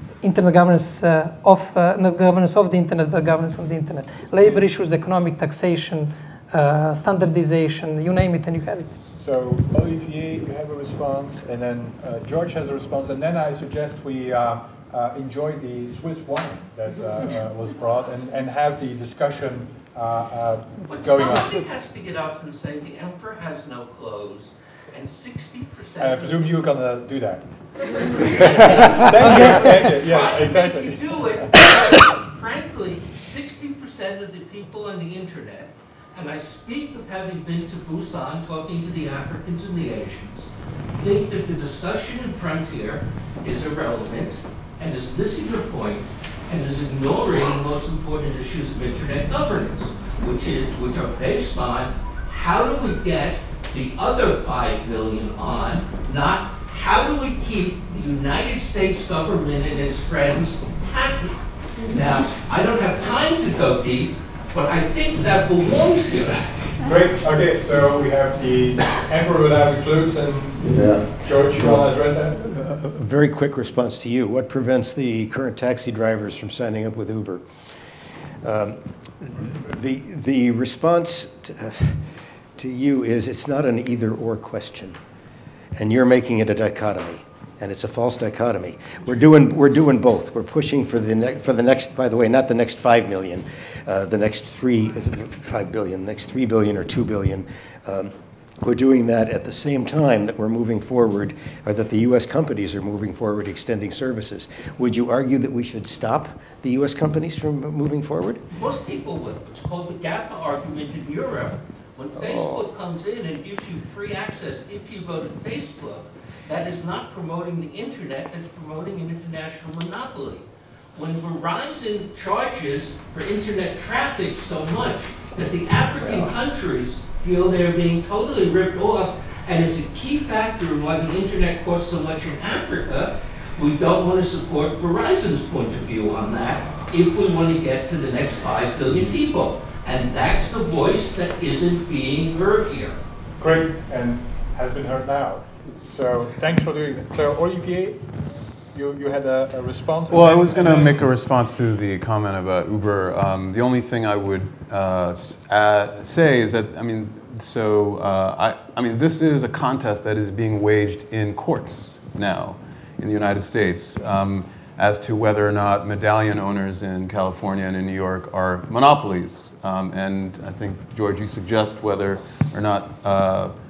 internet governance uh, of uh, not governance of the internet, but governance on the internet. Labor issues, economic taxation, uh, standardization, you name it, and you have it. So Olivier, you have a response, and then uh, George has a response, and then I suggest we uh, uh, enjoy the Swiss wine that was brought and, and have the discussion but going on. Somebody has to get up and say the emperor has no clothes, and 60%. Uh, I presume you're going to do that thank you, thank you. Yeah, exactly. If you do it, frankly, 60% of the people on the internet, and I speak of having been to Busan talking to the Africans and the Asians, think that the discussion in Frontier is irrelevant and is missing the point and is ignoring the most important issues of internet governance, which is which are based on how do we get the other 5 billion on, not how do we keep the United States government and its friends happy? Now, I don't have time to go deep, but I think that belongs here. Great. Okay, so we have the Emperor without clothes, and yeah. George, you want to address that? A, a, very quick response to you. What prevents the current taxi drivers from signing up with Uber? Um, the the response to, uh, to you is it's not an either or question and you're making it a dichotomy and it's a false dichotomy. We're doing, we're doing both. We're pushing for the, for the next, by the way, not the next 5 million, uh, the next 3, 5 billion, the next 3 billion or 2 billion. Um, we're doing that at the same time that we're moving forward, or that the U.S. companies are moving forward extending services. Would you argue that we should stop the U.S. companies from moving forward? Most people would. It's called the GAFA argument in Europe. When Facebook comes in and gives you free access if you go to Facebook, that is not promoting the internet, that's promoting an international monopoly. When Verizon charges for internet traffic so much that the African countries feel they're being totally ripped off, and it's a key factor in why the internet costs so much in Africa, we don't want to support Verizon's point of view on that if we want to get to the next 5 billion people. And that's the voice that isn't being heard here. Great, and has been heard now. So thanks for doing that. So Olivier, you, you had a, a response? Well, I was going to make a response to the comment about Uber. Um, the only thing I would uh, add, say is that, I mean, so uh, I, I mean, this is a contest that is being waged in courts now in the United States. Um, as to whether or not medallion owners in California and in New York are monopolies. Um, and I think, George, you suggest whether or not uh,